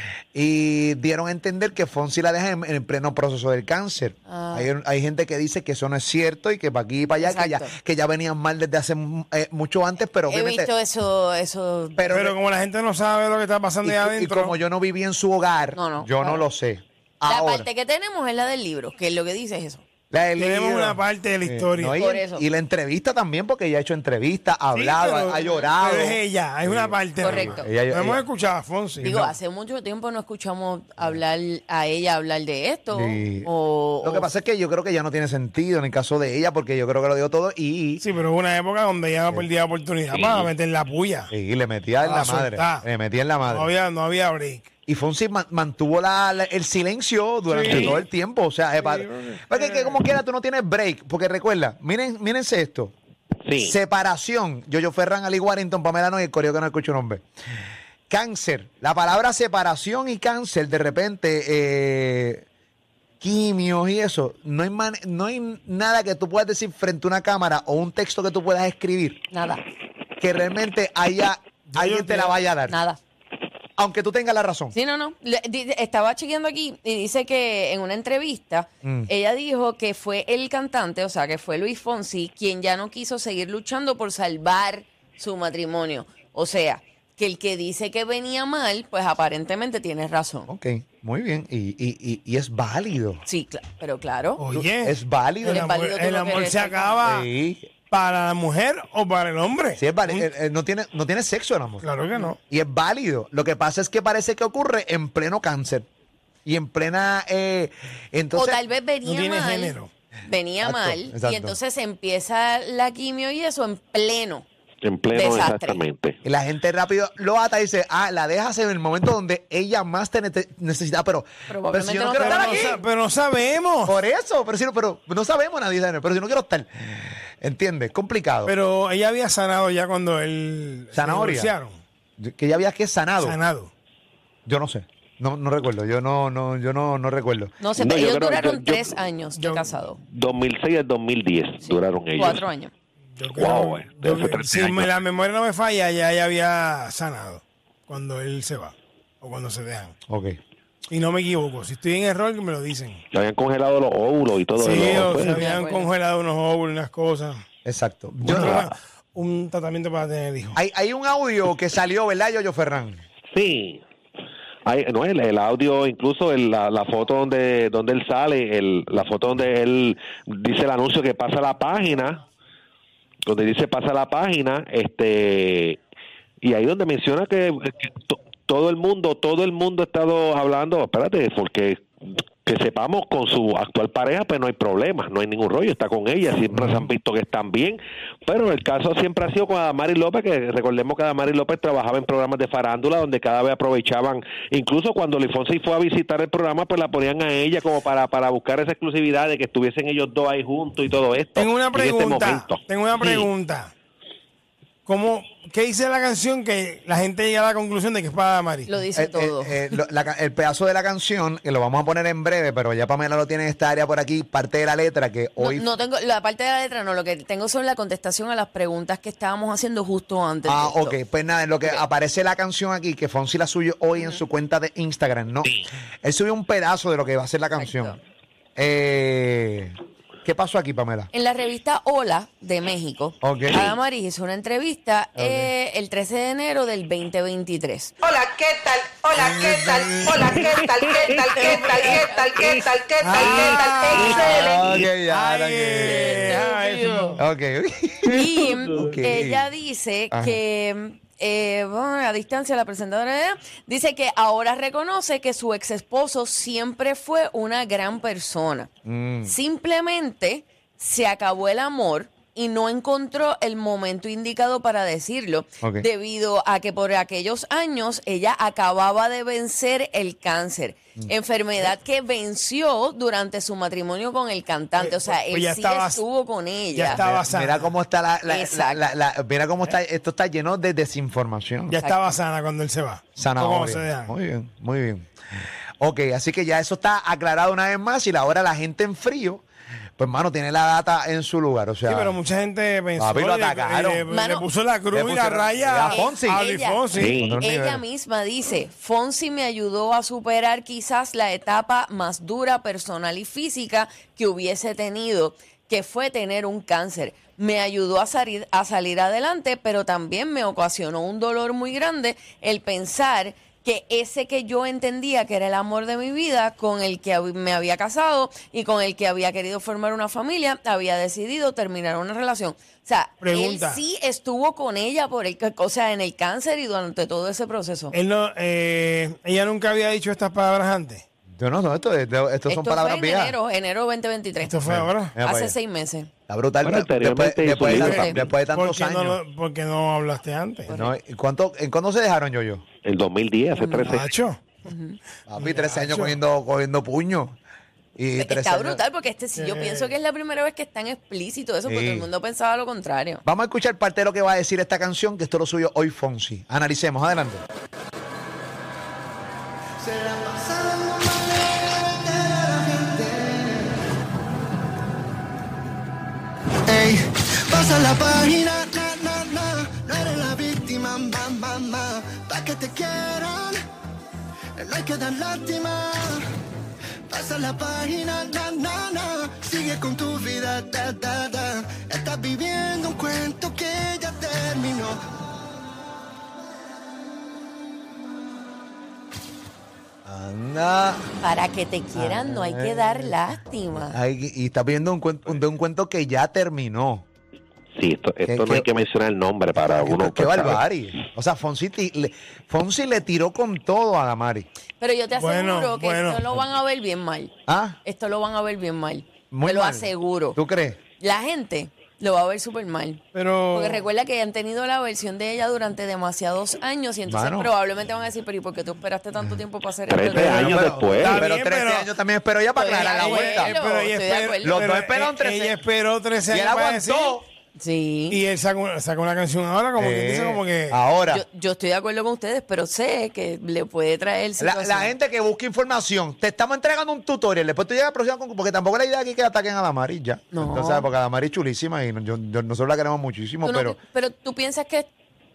Y dieron a entender que Fonsi la deja en, en pleno proceso del cáncer. Ah. Hay, hay gente que dice que eso no es cierto y que para aquí y para allá, que ya, Exacto. que ya venían mal desde hace mm, eh, mucho antes, pero He obviamente- visto eso, eso. Pero, Pero como la gente no sabe lo que está pasando y, allá y adentro. como yo no viví en su hogar, No, no, yo claro. no lo sé. la Ahora, parte que tenemos es la del libro, que lo que dice es eso. la del Tenemos libro. una parte de la Eh, historia. no, y, Por eso. y la entrevista también, porque ella ha hecho entrevistas, ha Sí, hablado, pero- ha- ha llorado. Pero es ella, es una parte. de la- Correcto. Ella- No hemos ella- escuchado a Fonsi. Digo, No. hace mucho tiempo no escuchamos hablar a ella hablar de esto. Sí. O, Lo que o- pasa es que yo creo que ya no tiene sentido en el caso de ella, porque yo creo que lo dio todo y, Sí, pero hubo una época donde ella no perdía oportunidad para meter la puya. y le metía en Ah, la madre. soltá. Le metía en la No madre. había, no había break. Y Fonsi man- mantuvo la- la- el silencio durante Sí. todo el tiempo. O sea, es para- porque que como quiera tú no tienes break. Porque recuerda, miren, mírense esto. Sí. Separación. Yoyo Ferran, Ali Warrington, Pamela Noy, el coreo que no escucho nombre. Cáncer. La palabra separación y cáncer, de repente, eh, quimios y eso. No hay, man- no hay nada que tú puedas decir frente a una cámara o un texto que tú puedas escribir Nada, que realmente haya, Yo alguien no te la creo. vaya a dar. nada. Aunque tú tengas la razón. Sí, no, no. Le- di- estaba chequeando aquí y dice que en una entrevista Mm. ella dijo que fue el cantante, o sea, que fue Luis Fonsi quien ya no quiso seguir luchando por salvar su matrimonio. O sea, que el que dice que venía mal, pues aparentemente tiene razón. Oh. Ok, muy bien. Y, y- y- y es válido. Sí, cla- pero claro. Oye, Es válido. el Eres amor, válido tú el lo que amor eres, se Ricardo. acaba Sí, para la mujer o para el hombre. sí es válido. Eh, eh, No tiene, no tiene sexo el amor. Claro que no. Y es válido. Lo que pasa es que parece que ocurre en pleno cáncer. Y en plena... eh, entonces, o tal vez venía no tiene mal. género. Venía Exacto, mal. Y exacto. entonces empieza la quimio y eso en pleno. En pleno, Desastre. exactamente. la gente rápido lo ata y dice, ah, la dejas en el momento donde ella más te nete- necesita. Pero, pero si yo no quiero Probablemente no Pero te estar va no, aquí. sa- pero no sabemos. Por eso, pero, si no, pero no sabemos nadie, Daniel, pero si no quiero estar. ¿Entiendes? Complicado. Pero ella había sanado ya cuando él. Zanahoria. Se divorciaron. que ya habías que sanado. Sanado. Yo no sé. No, no recuerdo. Yo no, no, yo no, no recuerdo. No sé, No, yo ellos creo- duraron yo- yo- tres años de yo- casado. 2006 al 2010 duraron ellos. Cuatro años. Yo Wow, eh, yo de hace 30 si años. me- la memoria no me falla, ya ella había sanado cuando él se va o cuando se dejan. Ok. Y no me equivoco, si estoy en error, que me lo dicen. Le habían congelado los óvulos y todo Sí, eso. o Pues, se habían acuerdo. congelado unos óvulos, unas cosas. Exacto. Yo Otro no- era un tratamiento para tener hijos. hay, hay un audio que salió, ¿verdad, Yoyo Ferran? Sí. Ay, no, el, el audio, incluso el- la, la foto donde, donde él sale, el, la foto donde él dice el anuncio que pasa la página, donde dice pasa la página, este y ahí donde menciona que, eh, que to- todo el mundo, todo el mundo ha estado hablando, espérate, porque que sepamos con su actual pareja, pues no hay problemas, no hay ningún rollo, está con ella, siempre se han visto que están bien, pero el caso siempre ha sido con Adamari López, que recordemos que Adamari López trabajaba en programas de farándula donde cada vez aprovechaban, incluso cuando Lifonsi fue a visitar el programa, pues la ponían a ella como para, para buscar esa exclusividad de que estuviesen ellos dos ahí juntos y todo esto. Tengo una en este pregunta. momento. tengo una Sí. pregunta. ¿Cómo, ¿Qué dice la canción que la gente llega a la conclusión de que es para Mari? Lo dice Eh, eh, todo. eh, lo- la ca- el pedazo de la canción, que lo vamos a poner en breve, pero ya Pamela lo tiene en esta área por aquí, parte de la letra que No, hoy... no tengo la parte de la letra, no. Lo que tengo son la contestación a las preguntas que estábamos haciendo justo antes. Ah, de ok. esto. Pues nada, en lo que Ok. aparece la canción aquí, que Fonsi la subió hoy en su cuenta de Instagram, ¿no? Él subió un pedazo de lo que va a ser la canción. Eh, ¿Qué pasó aquí, Pamela? En la revista Hola de México, Ok. Adamaris hizo una entrevista eh, el 13 de enero del 2023. Hola, ¿qué tal? Hola, ¿qué tal? Hola, ¿qué tal? ¿Qué tal? ¿Qué tal? ¿Qué tal? ¿Qué tal? ¿Qué tal? ¿Qué Ah, tal? ok, ya, Ay, ahora que- deja eso. Ok. Y Ok. ella dice Ajá. que eh, bueno, a distancia la presentadora eh, dice que ahora reconoce que su ex esposo siempre fue una gran persona. Mm. Simplemente se acabó el amor y no encontró el momento indicado para decirlo, Ok. debido a que por aquellos años ella acababa de vencer el cáncer, Mm. enfermedad que venció durante su matrimonio con el cantante. O sea, Pues él ya sí estaba- estuvo con ella. ya estaba Mira, sana. mira cómo está la, la- la- Exacto. la- la- mira cómo está esto está lleno de desinformación. Ya estaba sana cuando él se va. ¿Cómo se Zanahoria. dejan? Muy bien, muy bien. Ok, así que ya eso está aclarado una vez más y la- ahora la gente en frío pues mano, tiene la data en su lugar. O sea, Sí, pero mucha gente pensó. Papi, lo y le- atacaron. y le- Le, Mano, puso la cruz le y la pusieron- raya a Fonsi. a Luis Ella, Fonsi. ella misma dice, Fonsi me ayudó a superar quizás la etapa más dura personal y física que hubiese tenido, que fue tener un cáncer. Me ayudó a salir, a salir adelante, pero también me ocasionó un dolor muy grande el pensar que ese que yo entendía que era el amor de mi vida, con el que hab- me había casado y con el que había querido formar una familia, había decidido terminar una relación. O sea, Pregunta. él sí estuvo con ella por el, ca- o sea, en el cáncer y durante todo ese proceso. Él no, eh, ella nunca había dicho estas palabras antes. Yo no, no, esto, esto- esto son Esto palabras fue en viejas. enero, enero 2023. Esto fue ahora. Mira para Hace allá. seis meses. Está brutal. Bueno, después, anteriormente después de hizo tanta- libro. después de ¿Por tantos qué, no, años. lo- por qué no hablaste antes? Ah, No, ¿y cuánto- ¿En cuándo se dejaron yo yo? El 2010, hace 13. Macho. Papi, 13 años Muchacho. cogiendo, cogiendo puño. Y tres Está años- brutal porque este, si yo Eh. pienso que es la primera vez que es tan explícito eso, Sí. porque todo el mundo pensaba lo contrario. Vamos a escuchar parte de lo que va a decir esta canción, que esto lo suyo hoy Fonsi. Analicemos, adelante. Ey, pasa la página, na, na, na, no eres la víctima, ma, ma, ma, pa' que te quieran, no hay que dar lástima. Pasa la página, na, na, na, sigue con tu vida, da, da, da, estás viviendo un cuento que ya terminó. Anda. Para que te quieran no hay que dar Ah. lástima. Ay, y está viendo un cuento, de un cuento que ya terminó. Sí, esto, esto ¿Qué- no hay qué- que mencionar el nombre para Qué- uno. Qué pues, ¿sabes? barbarie. O sea, Fonsi, ti- le, Fonsi le tiró con todo a Damari. Pero yo te Bueno, aseguro que bueno. esto lo van a ver bien mal. ¿Ah? Esto lo van a ver bien mal. Muy te lo mal. aseguro. ¿Tú crees? La gente lo va a ver súper mal. Pero. Porque recuerda que han tenido la versión de ella durante demasiados años y entonces Mano. probablemente van a decir, pero ¿y por qué tú esperaste tanto tiempo para hacer Trece esto? años después. está Pero bien, 13 pero- años también esperó ya para Estoy aclarar la de vuelta. acuerdo. pero ella estoy de espera- acuerdo. Los pero dos esperaron e- 13. Ella esperó 13 Y años. él para decir, aguantó. Sí. y él sacó, sacó una canción ahora, como que Eh, dice, como que. Ahora. yo, yo estoy de acuerdo con ustedes, pero sé que le puede traer La, situación. la gente que busca información, te estamos entregando un tutorial. Después tú llegas a la próxima conclusión, porque tampoco la idea aquí es que ataquen a la Mari ya. No. Entonces, porque la Mari es chulísima y no- yo- yo- nosotros la queremos muchísimo, Tú no- pero tú piensas que...